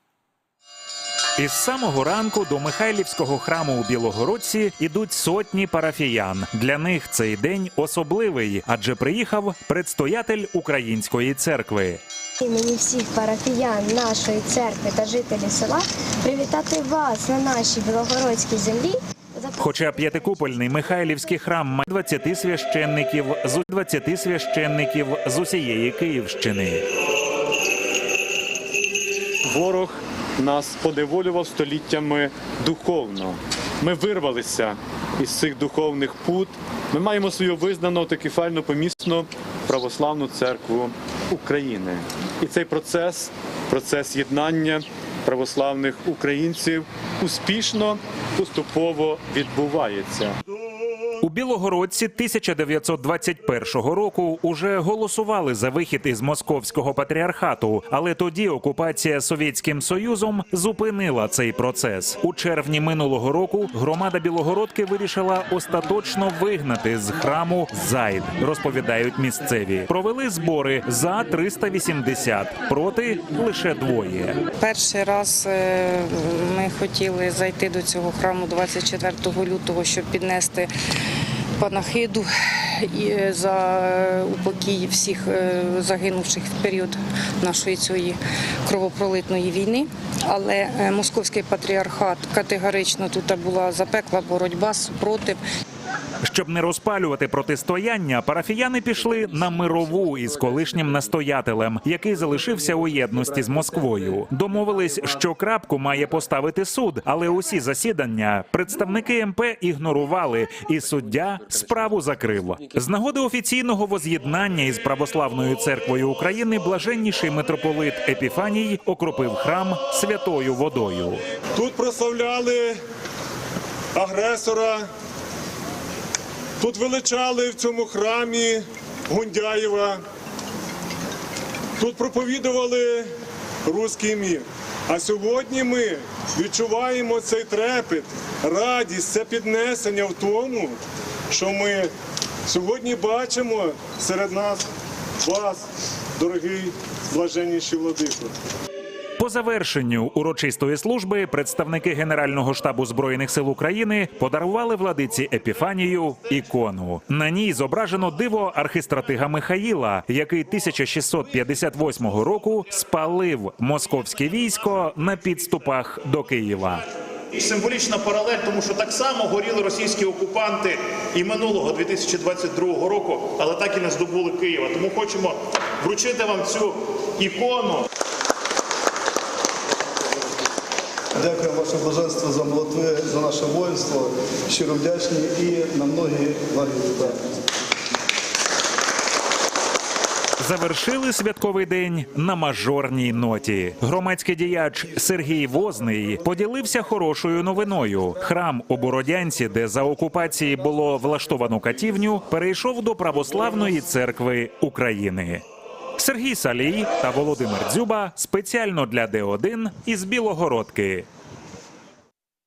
Із самого ранку до Михайлівського храму у Білогородці ідуть сотні парафіян. Для них цей день особливий, адже приїхав предстоятель української церкви. Імені всіх парафіян нашої церкви та жителів села привітати вас на нашій білогородській землі. Хоча п'ятикупольний Михайлівський храм має 20 священників з 20 священників з усієї Київщини. Ворог нас поневолював століттями духовно. Ми вирвалися із цих духовних пут. Ми маємо свою визнану автокефальну помісну православну церкву України. І цей процес, процес єднання православних українців, успішно поступово відбувається. Білогородці 1921 року уже голосували за вихід із московського патріархату, але тоді окупація Совєтським Союзом зупинила цей процес. У червні минулого року громада Білогородки вирішила остаточно вигнати з храму зайд. Розповідають місцеві. Провели збори за 380, проти лише двоє. Перший раз е, ми хотіли зайти до цього храму 24 лютого, щоб піднести панахиду і е, за упокій всіх е, загинувших в період нашої цієї кровопролитної війни. Але е, московський патріархат категорично тут була запекла боротьба супротив. Щоб не розпалювати протистояння, парафіяни пішли на мирову із колишнім настоятелем, який залишився у єдності з Москвою. Домовились, що крапку має поставити суд, але усі засідання представники МП ігнорували, і суддя справу закрив. З нагоди офіційного воз'єднання із православною церквою України блаженніший митрополит Епіфаній окропив храм святою водою. Тут прославляли агресора, тут величали в цьому храмі Гундяєва, тут проповідували руський мір. А сьогодні ми відчуваємо цей трепет, радість, це піднесення в тому, що ми сьогодні бачимо серед нас вас, дорогий блаженніший владико. По завершенню урочистої служби представники Генерального штабу збройних сил України подарували владиці Епіфанію ікону. На ній зображено диво архистратига Михаїла, який 1658 року спалив московське військо на підступах до Києва. І символічна паралель, тому що так само горіли російські окупанти і минулого 2022 року, але так і не здобули Києва. Тому хочемо вручити вам цю ікону. Дякую ваше блаженство за молитви за наше воїнство. Щиро вдячні і на многі благі літа. Завершили святковий день на мажорній ноті. Громадський діяч Сергій Возний поділився хорошою новиною. Храм у Бородянці, де за окупації було влаштовано катівню, перейшов до православної церкви України. Сергій Салій та Володимир Дзюба спеціально для Д1 із Білогородки.